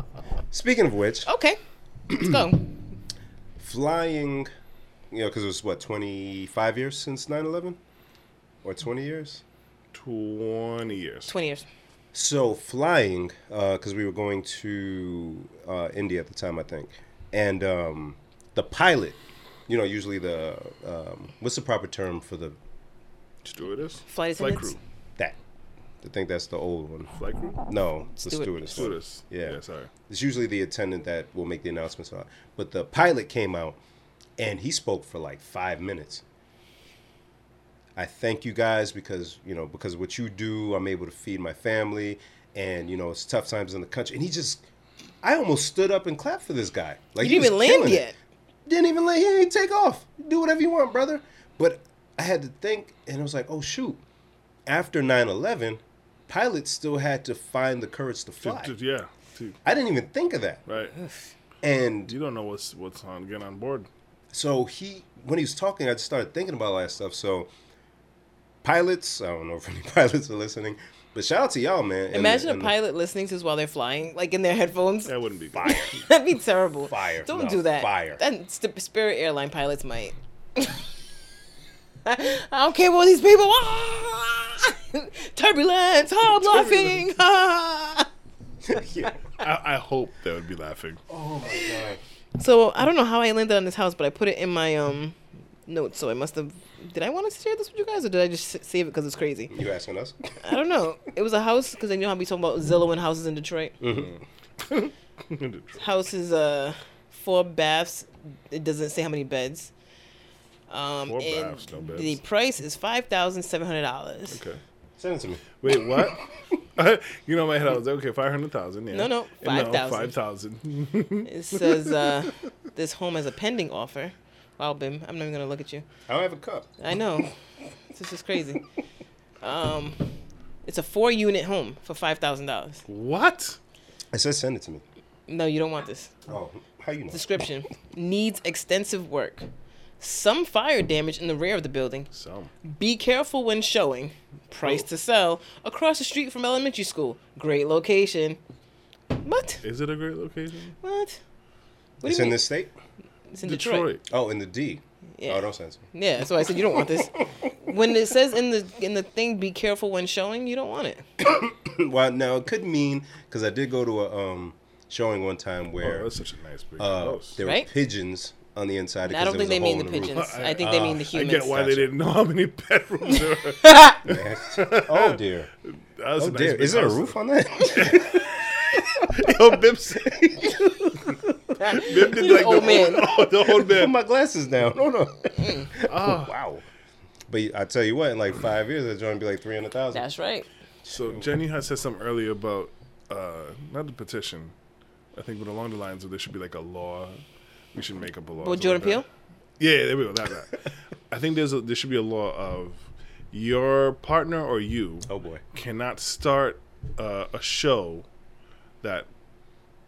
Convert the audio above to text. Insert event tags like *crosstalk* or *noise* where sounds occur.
Speaking of which, Okay. Let's go. flying, you know, because it was what 25 years since 9/11, or 20 years. 20 years. 20 years. So flying, because we were going to uh, India at the time, I think, and um, the pilot, you know, usually the um, what's the proper term for the Stewardess? Flight Flight attendants. crew. that? I think that's the old one. Flight crew? No, it's the Steward. stewardess. one. Stewardess. Yeah. yeah sorry. It's usually the attendant that will make the announcements. Out. But the pilot came out and he spoke for like five minutes. I thank you guys because, you know, because of what you do, I'm able to feed my family. And, you know, it's tough times in the country. And he just, I almost stood up and clapped for this guy. Like, You he didn't even was land killing it yet. didn't even let him take off. Do whatever you want, brother. But I had to think, and I was like, oh shoot. After 9-11, pilots still had to find the courage to fly. Just- yeah. Dude, I didn't even think of that. right. And You don't know what's what's on getting on board. so he, when he was talking, I just started thinking about all that stuff. So pilots, I don't know if any *laughs* pilots are listening, but shout out to y'all, man. And the- Imagine a and the- pilot listening to this while they're flying, like in their headphones. *laughs* That wouldn't be good. That'd be terrible. Fire. Don't No, do that. fire. That st- Spirit Airline pilots might. *laughs* I don't care what these people want. *laughs* Turbulence. I'm laughing. *laughs* Ah. *laughs* Yeah. *laughs* I, I hope they would be laughing. *laughs* Oh my god. So I don't know how I landed on this house, but I put it in my um notes. So I must have. Did I want to share this with you guys, or did I just s- save it because it's crazy? You asking us? I don't know. It was a house because I know how we talking about Zillow and houses in Detroit. Mm. House is uh four baths. It doesn't say how many beds. Um, Four and baths, no The beds. price is five thousand seven hundred dollars. Okay. Send it to me. *laughs* Wait, what? *laughs* you know, in my head, I was like, okay, 500,000. Yeah. No, no, And now 5,000. 5,000. It says *laughs* uh, this home has a pending offer. Wow, Bim, I'm not even gonna look at you. I don't have a cup. I know. this is crazy. Um, it's a four-unit home for five thousand dollars. what? It says send it to me. No, you don't want this. Oh, how you know? Description needs extensive work. Some fire damage in the rear of the building. So, Be careful when showing. Price to sell. Across the street from elementary school. Great location. What? is it a great location? What? What do It's you in mean? this state? It's in Detroit. Oh, in the D. Yeah. Oh, don't send it to me. Yeah, so I said you don't want this. when it says in the in the thing, be careful when showing. You don't want it. *laughs* Well, now it could mean because I did go to a um, showing one time Oh, where that's such a nice big uh, house. there were Right? pigeons on the inside. I don't think they mean the pigeons. pigeons. I think they mean the Uh, I humans. get why they Gotcha. didn't know how many *laughs* bedrooms there were. oh dear! *laughs* That's Oh a nice dear! big Is there a house. *laughs* roof on that? *laughs* Yo, Bim said- Bim did You like *laughs* old Oh, the, man. Old, the old Put man. my glasses down. No, no. wow. But I tell you what, in like five years, that joint be like three hundred thousand. That's right. So Jenny had said something earlier about uh, not the petition, I think, but along the lines of there should be like a law. We should make up a law. Well, something Jordan like that. Peele. Yeah, there we go. That, that. I think there's a, there should be a law of your partner or you Oh boy. cannot start uh, a show that